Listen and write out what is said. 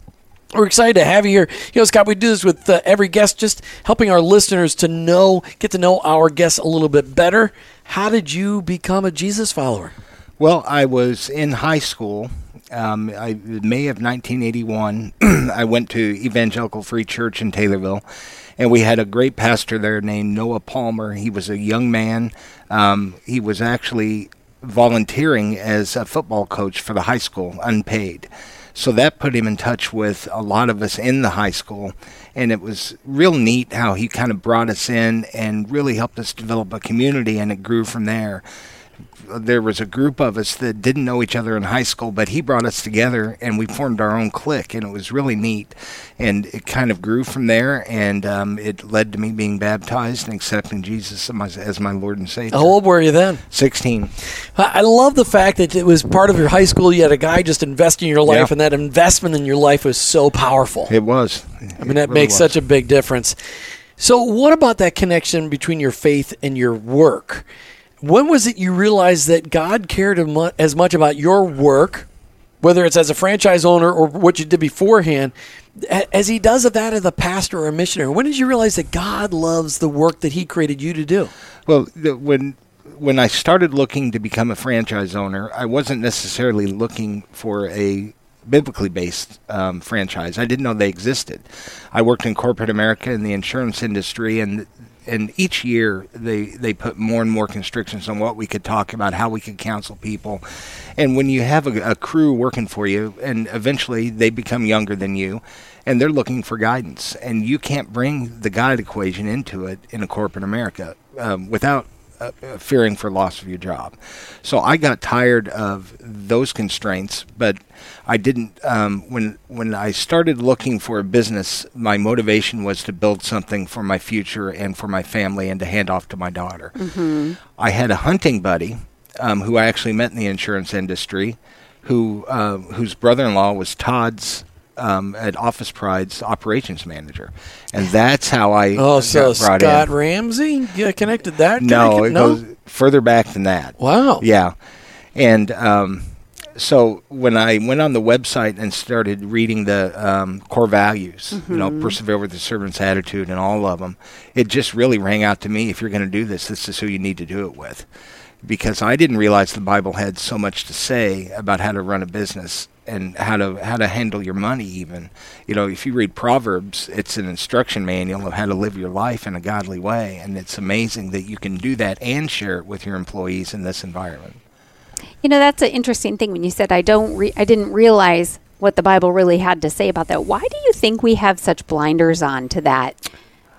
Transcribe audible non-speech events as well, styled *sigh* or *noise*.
We're excited to have you here. You know, Scott, we do this with uh, every guest, just helping our listeners to know, get to know our guests a little bit better. How did you become a Jesus follower? Well, I was in high school. Um, I, May of 1981, *clears throat* I went to Evangelical Free Church in Taylorville, and we had a great pastor there named Noah Palmer. He was a young man. Um, he was actually volunteering as a football coach for the high school, unpaid. So that put him in touch with a lot of us in the high school. And it was real neat how he kind of brought us in and really helped us develop a community, and it grew from there there was a group of us that didn't know each other in high school, but he brought us together and we formed our own clique, and it was really neat. And it kind of grew from there, and um, it led to me being baptized and accepting Jesus as my, as my Lord and Savior. How old were you then? 16. I love the fact that it was part of your high school. You had a guy just investing in your life, Yeah. and that investment in your life was so powerful. It was. I mean, that makes such a big difference. So, what about that connection between your faith and your work? When was it you realized that God cared as much about your work, whether it's as a franchise owner or what you did beforehand, as He does of that as a pastor or a missionary? When did you realize that God loves the work that He created you to do? Well, the, when when I started looking to become a franchise owner, I wasn't necessarily looking for a biblically based um, franchise. I didn't know they existed. I worked in corporate America in the insurance industry, and and each year they they put more and more constrictions on what we could talk about, how we could counsel people, and when you have a, a crew working for you, and eventually they become younger than you. And they're looking for guidance, and you can't bring the God equation into it in a corporate America um, without uh, fearing for loss of your job. So I got tired of those constraints, but I didn't. Um, when when I started looking for a business, my motivation was to build something for my future and for my family, and to hand off to my daughter. I had a hunting buddy um, who I actually met in the insurance industry, who uh, whose brother-in-law was Todd's um, at Office Pride's operations manager, and that's how I *laughs* Oh, so Scott in. Ramsey yeah, connected that? No, it goes further back than that. Wow. Yeah, and um, so when I went on the website and started reading the um, core values, you know, persevere with the servant's attitude and all of them, it just really rang out to me. If you're going to do this, this is who you need to do it with, because I didn't realize the Bible had so much to say about how to run a business and how to how to handle your money. Even, you know, if you read Proverbs, it's an instruction manual of how to live your life in a godly way, and it's amazing that you can do that and share it with your employees in this environment. You know, that's an interesting thing when you said I don't re- I didn't realize what the Bible really had to say about that. Why do you think we have such blinders on to that?